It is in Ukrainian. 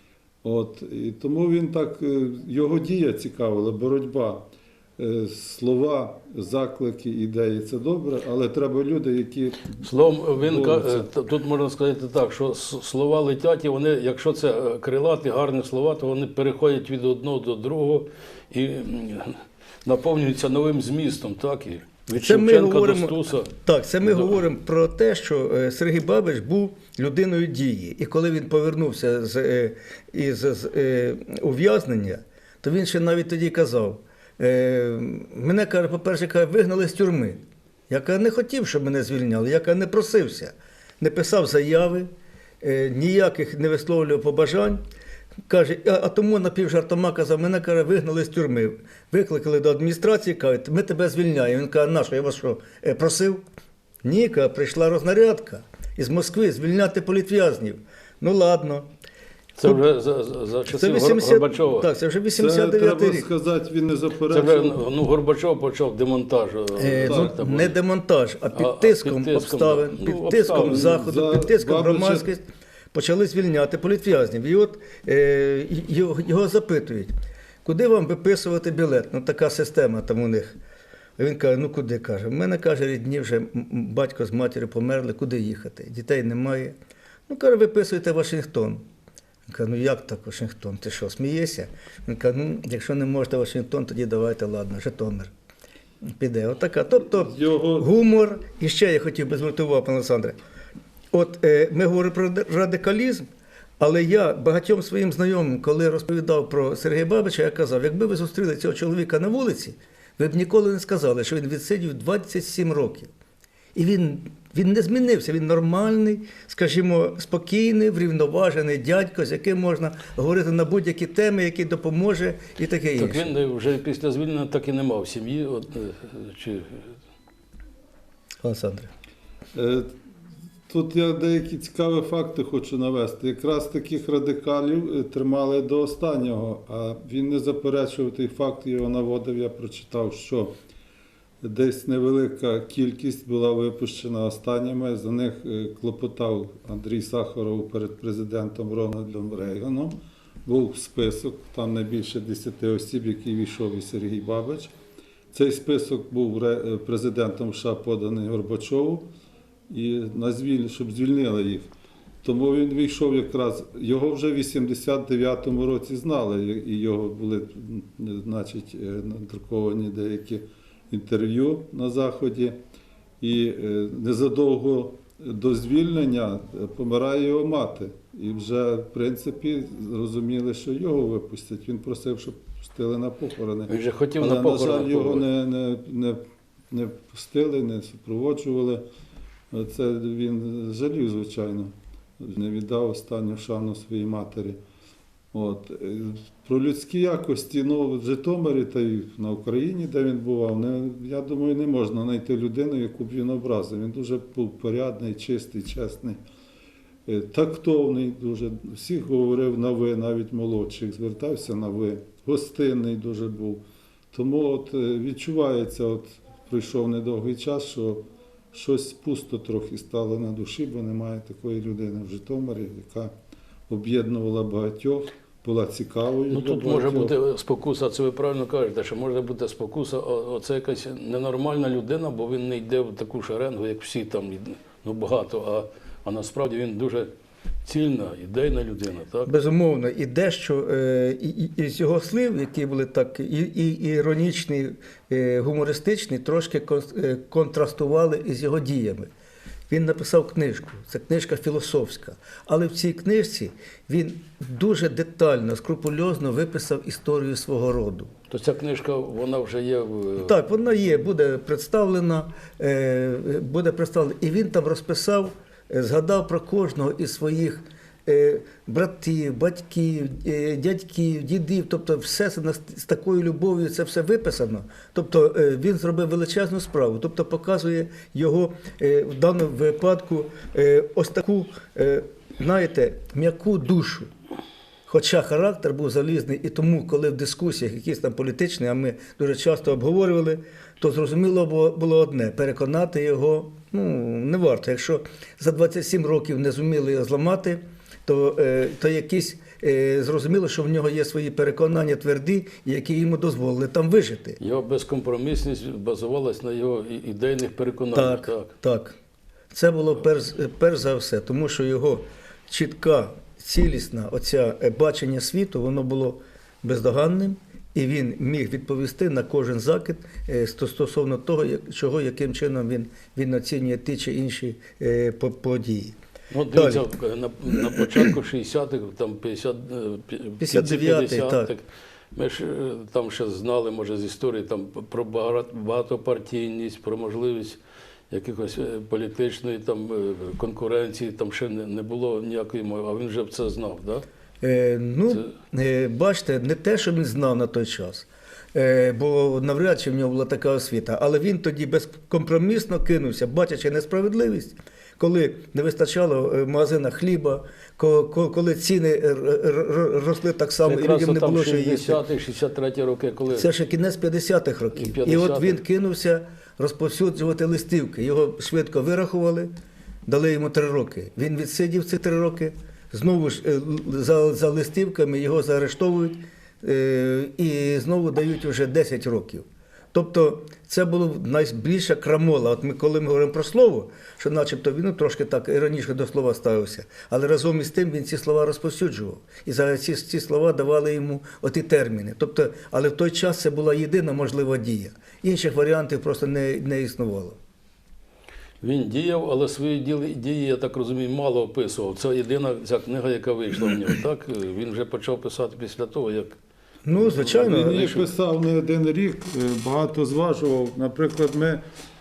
От, і тому він так, е, його дія цікавила, боротьба, слова, заклики, ідеї це добре, але треба люди, які Словом, він ка- Вулиця. е, тут можна сказати так, що слова летять, і вони, якщо це е, крилаті, гарні слова, то вони переходять від одного до другого і наповнюються новим змістом, так і від Це ми Шевченка говоримо- до Стуса. Так, це ми Да. говоримо про те, що е, Сергій Бабич був людиною дії. І коли він повернувся з, е, із з, е, ув'язнення, то він ще навіть тоді казав, Е, мене каже, по-перше, каже, вигнали з тюрми. Я каже, не хотів, щоб мене звільняли, я каже, не просився. Не писав заяви, е, ніяких не висловлював побажань. Каже, а, тому напівжартома казав, мене каже, вигнали з тюрми. Викликали до адміністрації, кажуть, ми тебе звільняємо. Він каже, на я вас що, е, просив? Ні, каже, прийшла рознарядка із Москви звільняти політв'язнів. Ну ладно. Це вже за, за, за часів 80... Горбачова. Так, це вже Це 89 треба сказати, він не Це вже ну, Горбачов почав демонтаж. Е, так, ну, там, не демонтаж, а під а тиском під тиском, обставин, да. під Ну, тиском обставин. заходу, За під тиском громадськість почали звільняти політв'язнів. І от е, його, його запитують, куди вам виписувати білет? Ну така система там у них. А він каже, ну куди каже? В мене каже, рідні вже батько з матір'ю померли, куди їхати? Дітей немає. Ну, каже, виписуйте Вашингтон. Він каже, ну як так Вашингтон? Ти що, смієшся? Він каже, ну якщо не можете Вашингтон, тоді давайте, ладно, Житомир. Піде. Отака. Тобто Його- гумор. І ще я хотів би звернути увагу, пане Олександре. От е, ми говоримо про радикалізм, але я багатьом своїм знайомим, коли розповідав про Сергія Бабича, я казав, якби ви зустріли цього чоловіка на вулиці, ви б ніколи не сказали, що він відсидів 27 років. І він, він не змінився, він нормальний, скажімо, спокійний, врівноважений дядько, з яким можна говорити на будь-які теми, який допоможе і таке Так він е, вже після звільнення так і не мав сім'ї. От, е, чи... Олександре. Е, Тут я деякі цікаві факти хочу навести. Якраз таких радикалів тримали до останнього, а він не заперечував той факт, його наводив, я прочитав, що десь невелика кількість була випущена останніми. За них е, клопотав Андрій Сахаров перед президентом Рональдом Рейганом. Був список, там не більше 10 осіб, який війшов і Сергій Бабич. Цей список був е, президентом США поданий Горбачову і на звіль, щоб звільнили їх. Тому він вийшов якраз. Його вже в 89-му році знали, і його були, значить, е, надруковані деякі інтерв'ю на Заході. І е, незадовго до звільнення е, помирає його мати. І вже, в принципі, зрозуміли, що його випустять. Він просив, щоб пустили на похорони. Він же хотів Але, на на похорон. жаль, його не, не, не, не пустили, не супроводжували. Це він жалів, звичайно, не віддав останню шану своїй матері. От. е, Про людські якості ну, в Житомирі та й на Україні, де він бував, не, я думаю, не можна знайти людину, яку б він образив. Він дуже був порядний, чистий, чесний, е, тактовний, дуже. Всіх говорив на ви, навіть молодших, звертався на ви, гостинний дуже був. Тому от, е, відчувається, от пройшов недовгий час, що щось пусто трохи стало на душі, бо немає такої людини в Житомирі, яка об'єднувала багатьох, була цікавою. Ну для тут може бути спокуса, це ви правильно кажете, що може бути спокуса, оце якась ненормальна людина, бо він не йде в таку шеренгу, як всі там, ну багато, а, а насправді він дуже цільна, ідейна людина. Так? Безумовно, і дещо е, і, і, із його слів, які були так і, і, і іронічні, е, гумористичні, трошки е, контрастували із його діями. Він написав книжку, це книжка філософська. Але в цій книжці він дуже детально, скрупульозно виписав історію свого роду. То ця книжка, вона вже є в Так, вона є, буде представлена, е, буде представлена. І він там розписав, е, згадав про кожного із своїх е, братів, батьків, е, дядьків, дідів. Тобто, все з такою любов'ю це все виписано. Тобто е, він зробив величезну справу. Тобто показує його е, в даному випадку е, ось таку, е, знаєте, м'яку душу. Хоча характер був залізний, і тому, коли в дискусіях якісь там політичні, а ми дуже часто обговорювали, то зрозуміло було одне: переконати його ну, не варто. Якщо за 27 років не зуміли його зламати, то, е, то якісь е, зрозуміло, що в нього є свої переконання тверді, які йому дозволили там вижити. його безкомпромісність базувалась на його ідейних переконаннях. Так, так. Це було перш, перш за все, тому що його чітка, цілісна оця е, бачення світу, воно було бездоганним, і він міг відповісти на кожен закид стосовно того, чого, яким чином він, він оцінює ті чи інші події. Ну, дивіться, на, на початку 60-х, там 50, е, пі- 59-й, 50-х, так. Ми ж е, там ще знали, може, з історії там про багатопартійність, про можливість якихось е, політичної там е, конкуренції, там ще не, не було ніякої мови, а він вже це знав, так? Да? Е, ну, е, бачите, не те, що він знав на той час, бо навряд чи в нього була така освіта, але він тоді безкомпромісно кинувся, бачачи несправедливість, коли не вистачало е, в магазинах хліба, ко- ко- коли ціни е, росли так само, і людям не було що їсти. 60-63 роки, коли Це ще кінець 50-х років. І І, от він кинувся розповсюджувати листівки. Його швидко вирахували, дали йому три роки. Він відсидів ці три роки. Знову ж е, за, за листівками його заарештовують і знову дають вже 10 років. Тобто це була найбільша крамола. От ми, коли ми говоримо про слово, що начебто він ну, трошки так іронічно до слова ставився, але разом із тим він ці слова розповсюджував. І за ці, ці слова давали йому оті терміни. Тобто, але в той час це була єдина можлива дія. Інших варіантів просто не, не існувало. він діяв, але свої дії, я так розумію, мало описував. Це єдина ця книга, яка вийшла в нього. Так? Він вже почав писати після того, як Ну, звичайно, Він її писав не один рік, е, багато зважував. Наприклад, ми